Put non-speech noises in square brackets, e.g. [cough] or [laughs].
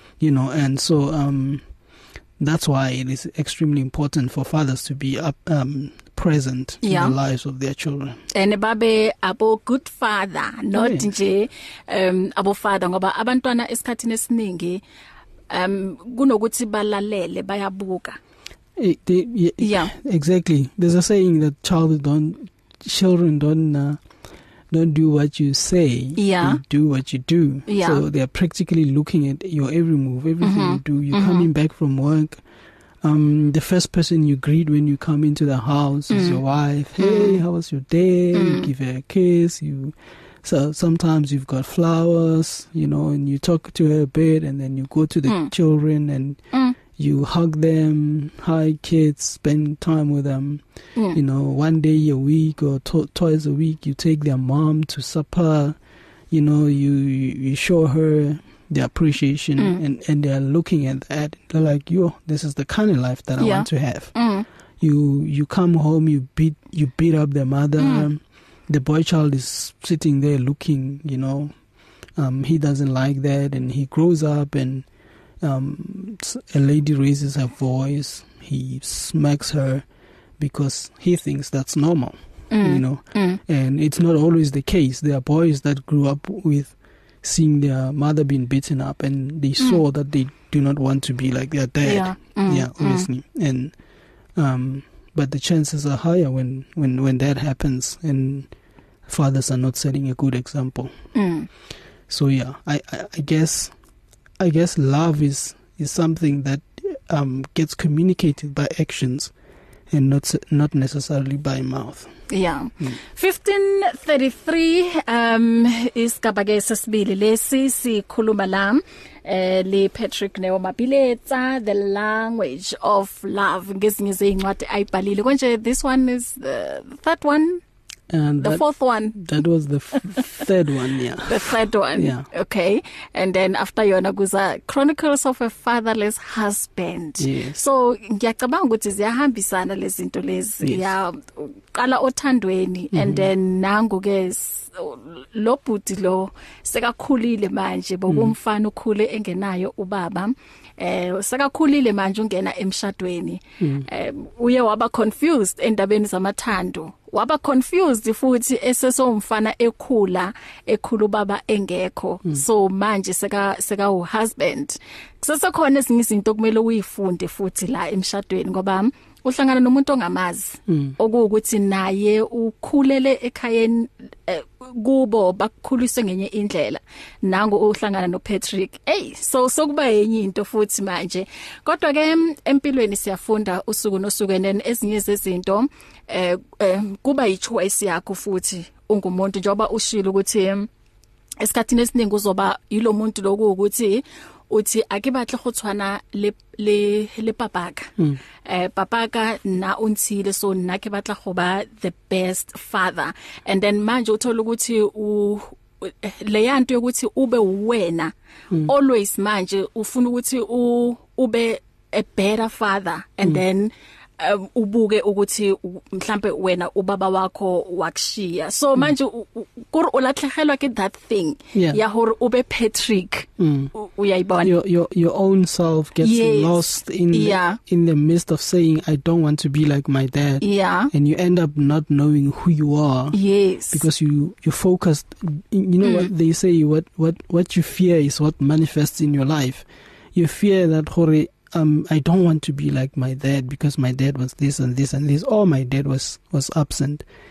you know and so um that's why it is extremely important for fathers to be up um present yeah. in the lives of their children and babe abo good father not yeah. nje um abo father ngoba abantwana esikhatini esiningi um kunokuthi balalele bayabuka Eh, Yeah. exactly there's a saying that child don't children don't uh, don't do what you say Yeah. they do what you do Yeah. so they're practically looking at your every move everything Mhm. you do you're Mhm. coming back from work um the first person you greet when you come into the house is Mm. your wife hey Mm. how was your day you Mm. give her a kiss you so sometimes you've got flowers you know and you talk to her a bit and then you go to the Mm. children and Mm. You hug them hi kids spend time with them Mm. you know one day a week or to- twice a week you take their mom to supper you know you you show her the appreciation Mm. and and they're looking at that they're like yo this is the kind of life that I Yeah. want to have Mm. you you come home you beat you beat up their mother Mm. the boy child is sitting there looking you know um he doesn't like that and he grows up and um a lady raises her voice he smacks her because he thinks that's normal Mm. you know Mm. and it's not always the case there are boys that grew up with seeing their mother being beaten up and they Mm. saw that they do not want to be like their dad Yeah. Mm. yeah Mm. obviously and um but the chances are higher when when when that happens and fathers are not setting a good example Mm. so yeah i i, I guess i guess love is is something that um gets communicated by actions and not not necessarily by mouth. Yeah. Mm. 1533 um isigaba ke sesibili. Lesi sikhuluma la eh le Patrick Neo Mapiletsa the language of love. Ngezinye zeincwadi ayibhalile. Konje this one is the third one? And the that, fourth one. that was the f- third one yeah. [laughs] The third one. Yeah. okay. And then after yona kuza chronicles of a fatherless husband. Yes. so ngiyacabanga ukuthi ziyahambisana lezi zinto lezi. Yes. ya qala othandweni and then nangu ke s- lo bhuti lo sekakhulile manje bokumfana ukhule engenayo ubaba. Eh sekakhulile manje ungena emshadweni. Eh uye waba confused endabeni zamathando. Waba confused futhi esesomfana ekhula ekhula ubaba engekho. So manje seka seka uhusband. Kusesekhona ezinye izinto kumele uyifunde futhi la emshadweni ngoba uhlangana nomuntu ongamazi okuwukuthi naye ukhulele ekhayeni eh, kubo bakukhuliswe ngenye indlela. Nango uhlangana no Patrick hey so sokuba yenye into futhi manje. Kodwa ke em- empilweni siyafunda usuku then ezinye zezinto eh eh, kuba yi choice yakho futhi ungumuntu. Njoba ushilo ukuthi esikhathini esiningi uzoba yilo muntu lokuthi uthi akibatle go tshwana le le le papaka mm. eh papaka na untshile so nna ke batla go ba the best father and then manje uthola ukuthi u le yanto yokuthi ube uwena mm. always manje ufuna ukuthi u ube a better father and mm. then um, ubuke ukuthi mhlambe wena ubaba wakho wakushiya so manje u- u- kuri ulatlhegelwa ke that thing Yeah. ya hore ube Patrick Mm. uyayibona your your your own self gets Yes. lost in Yeah. the, in the midst of saying I don't want to be like my dad yeah and you end up not knowing who you are yes because you you focused you know mm. what they say what what what you fear is what manifests in your life you fear that hore um I don't want to be like my dad because my dad was this and this and this or my dad was was absent